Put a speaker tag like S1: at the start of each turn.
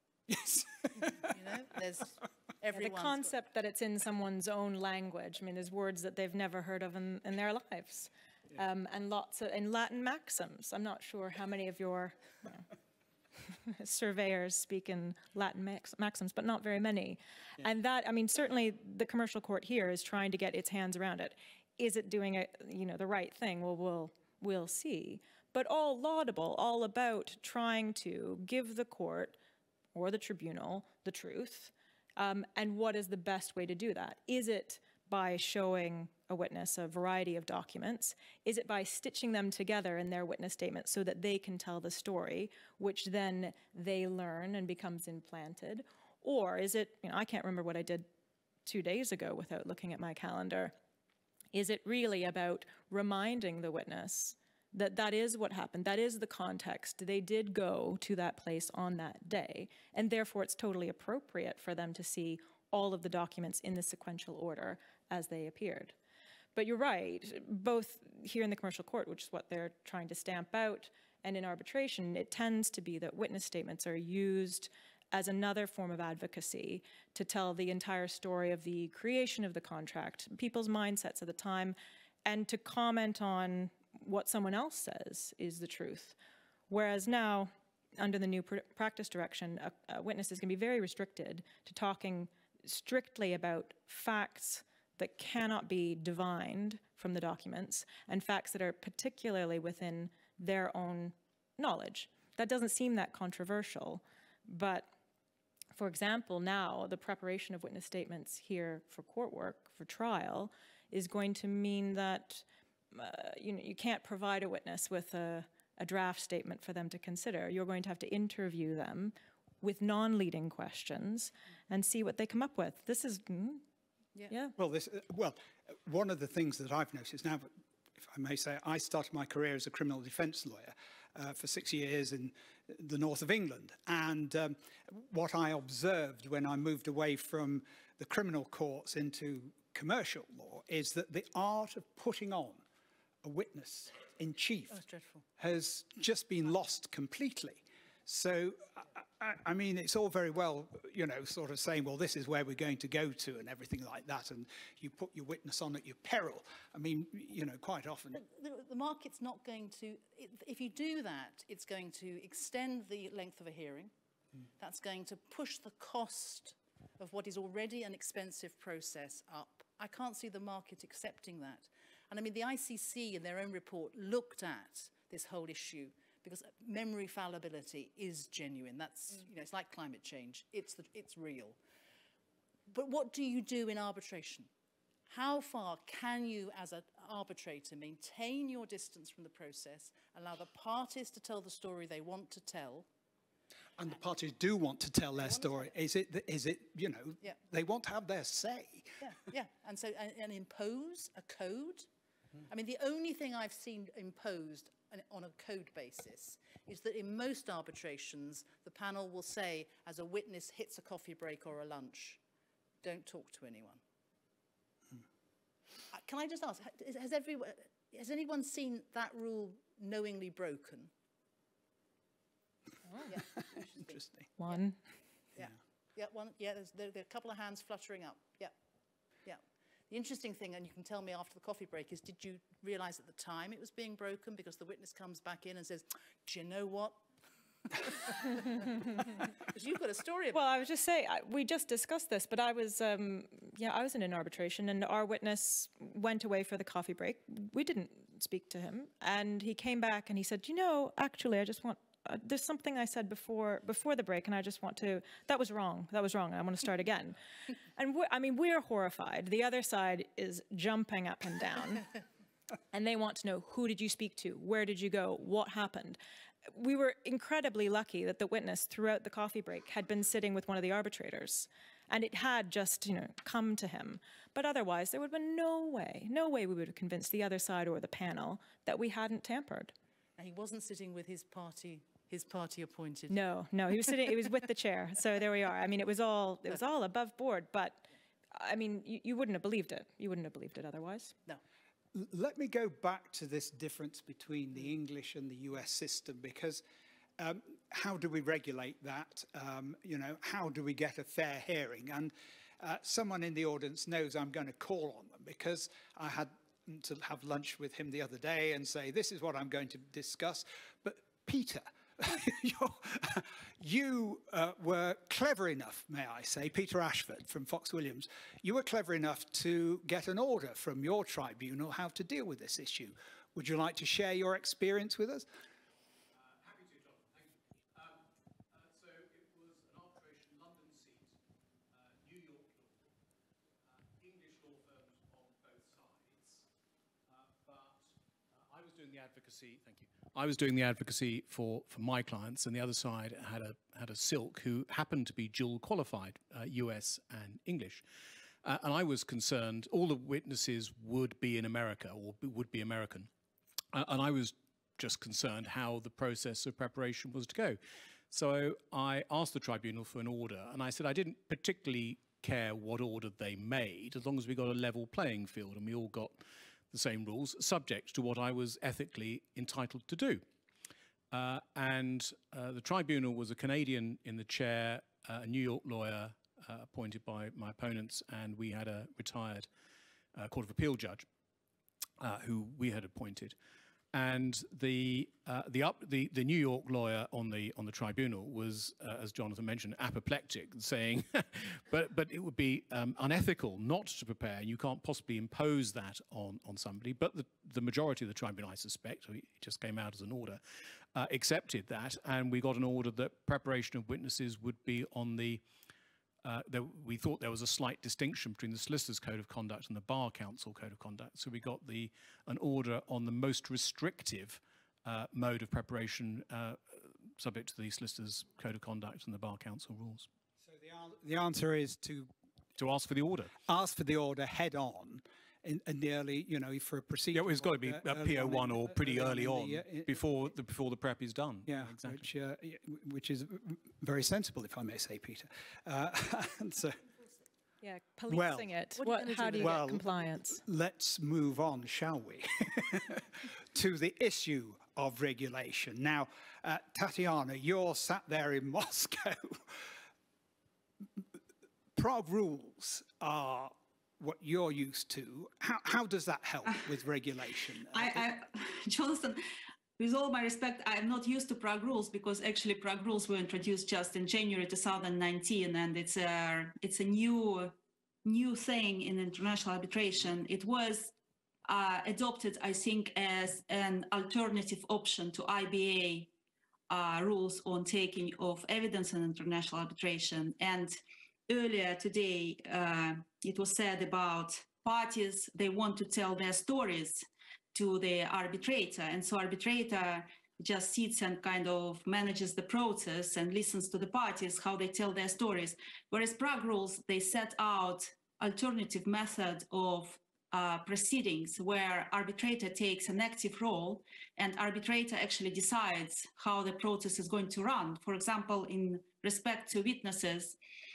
S1: Yes.
S2: you know, there's
S3: yeah, the concept that it's in someone's own language. I mean, there's words that they've never heard of in, in their lives. Yeah. Um, and lots of, in Latin maxims. I'm not sure how many of your you know, surveyors speak in Latin max maxims, but not very many. Yeah. And that, I mean, certainly the commercial court here is trying to get its hands around it. Is it doing it, you know, the right thing? Well, we'll, we'll see but all laudable, all about trying to give the court or the tribunal the truth. Um, and what is the best way to do that? Is it by showing a witness a variety of documents? Is it by stitching them together in their witness statement so that they can tell the story, which then they learn and becomes implanted? Or is it, you know, I can't remember what I did two days ago without looking at my calendar. Is it really about reminding the witness that that is what happened. That is the context. They did go to that place on that day, and therefore it's totally appropriate for them to see all of the documents in the sequential order as they appeared. But you're right, both here in the commercial court, which is what they're trying to stamp out, and in arbitration, it tends to be that witness statements are used as another form of advocacy to tell the entire story of the creation of the contract, people's mindsets at the time, and to comment on what someone else says is the truth. Whereas now, under the new pr practice direction, a, a witness is going to be very restricted to talking strictly about facts that cannot be divined from the documents and facts that are particularly within their own knowledge. That doesn't seem that controversial, but for example, now the preparation of witness statements here for court work, for trial, is going to mean that uh, you know, you can't provide a witness with a, a draft statement for them to consider. You're going to have to interview them with non-leading questions and see what they come up with. This is, mm, yeah. yeah.
S1: Well, this, uh, well, one of the things that I've noticed now, if I may say, I started my career as a criminal defence lawyer uh, for six years in the north of England. And um, what I observed when I moved away from the criminal courts into commercial law is that the art of putting on a witness in chief has just been lost completely. So, I, I, mean, it's all very well, you know, sort of saying, well, this is where we're going to go to and everything like that, and you put your witness on at your peril. I mean, you know, quite often.
S2: The, the, market's not going to, if you do that, it's going to extend the length of a hearing. Mm. That's going to push the cost of what is already an expensive process up. I can't see the market accepting that. And I mean, the ICC in their own report looked at this whole issue because memory fallibility is genuine. That's, mm. you know, it's like climate change. It's, the, it's real. But what do you do in arbitration? How far can you, as an arbitrator, maintain your distance from the process, allow the parties to tell the story they want to tell?
S1: And the parties do want to tell their story. Is it, is it, you know, yeah. they want to have their say.
S2: Yeah, yeah. And so, and, and impose a code I mean, the only thing I've seen imposed on a code basis is that in most arbitrations, the panel will say, as a witness hits a coffee break or a lunch, don't talk to anyone. Hmm. Uh, can I just ask, has, everyone, has anyone seen that rule knowingly broken?
S1: Oh. Yeah, interesting. interesting.
S3: One.
S2: Yeah. yeah. Yeah, one, yeah, there's, there, there, are a couple of hands fluttering up. Yeah. The interesting thing, and you can tell me after the coffee break, is did you realise at the time it was being broken because the witness comes back in and says, do you know what? Because you've got a story
S3: Well, I was just saying, we just discussed this, but I was, um, yeah, I was in an arbitration and our witness went away for the coffee break. We didn't speak to him. And he came back and he said, you know, actually, I just want, uh, there's something I said before before the break, and I just want to. That was wrong. That was wrong. I want to start again. and we're, I mean, we're horrified. The other side is jumping up and down, and they want to know who did you speak to, where did you go, what happened. We were incredibly lucky that the witness throughout the coffee break had been sitting with one of the arbitrators, and it had just you know come to him. But otherwise, there would have been no way, no way we would have convinced the other side or the panel that we hadn't tampered.
S2: And he wasn't sitting with his party his party appointed.
S3: No, no, he was sitting. He was with the chair. So there we are. I mean, it was all it was all above board. But I mean, you, you wouldn't have believed it. You wouldn't have believed it otherwise.
S2: No.
S1: Let me go back to this difference between the English and the US system because um, how do we regulate that? Um, you know, how do we get a fair hearing? And uh, someone in the audience knows I'm going to call on them because I had to have lunch with him the other day and say, this is what I'm going to discuss. But Peter, you uh, were clever enough, may I say, Peter Ashford from Fox Williams, you were clever enough to get an order from your tribunal how to deal with this issue. Would you like to share your experience with us?
S4: Uh, happy to, John, thank you. Uh, so it was an arbitration London seat, uh, New York law, English law firms on both sides. But I was doing the advocacy. Thank you. I was doing the advocacy for, for my clients, and the other side had a had a silk who happened to be dual qualified, uh, US and English. Uh, and I was concerned all the witnesses would be in America or would be American, uh, and I was just concerned how the process of preparation was to go. So I asked the tribunal for an order, and I said I didn't particularly care what order they made, as long as we got a level playing field and we all got the same rules, subject to what I was ethically entitled to do. Uh, and uh, the tribunal was a Canadian in the chair, uh, a New York lawyer uh, appointed by my opponents, and we had a retired uh, Court of Appeal judge uh, who we had appointed and the uh, the up the the New York lawyer on the on the tribunal was, uh, as Jonathan mentioned, apoplectic, saying, but but it would be um, unethical not to prepare. You can't possibly impose that on on somebody. But the the majority of the tribunal, I suspect, it just came out as an order, uh, accepted that, and we got an order that preparation of witnesses would be on the uh, there, we thought there was a slight distinction between the Solicitors Code of Conduct and the Bar Council Code of Conduct. So we got the, an order on the most restrictive uh, mode of preparation uh, subject to the Solicitors Code of Conduct and the Bar Council rules.
S1: So the, the answer is to...
S4: To ask for the order.
S1: Ask for the order head on in, in the early, you know, for a procedure.
S4: Yeah, it's got to be a PO1 or pretty early on, the, uh, before the before the prep is done.
S1: Yeah, exactly. which uh, which is very sensible, if I may say, Peter. Uh, and so.
S3: Yeah, policing well, it. What, what how do you well, get compliance?
S1: Let's move on, shall we, to the issue of regulation. Now, uh, Tatiana, you're sat there in Moscow. Prague rules are what you're used to. How, how does that help with regulation?
S5: I, I, Jonathan, with all my respect, I'm not used to Prague rules because actually Prague rules were introduced just in January 2019, and it's a it's a new new thing in international arbitration. It was uh, adopted, I think, as an alternative option to IBA uh, rules on taking of evidence in international arbitration, and earlier today, uh, it was said about parties, they want to tell their stories to the arbitrator. And so arbitrator just sits and kind of manages the process and listens to the parties, how they tell their stories. Whereas Prague rules, they set out alternative method of uh, proceedings where arbitrator takes an active role and arbitrator actually decides how the process is going to run. For example, in respect to witnesses,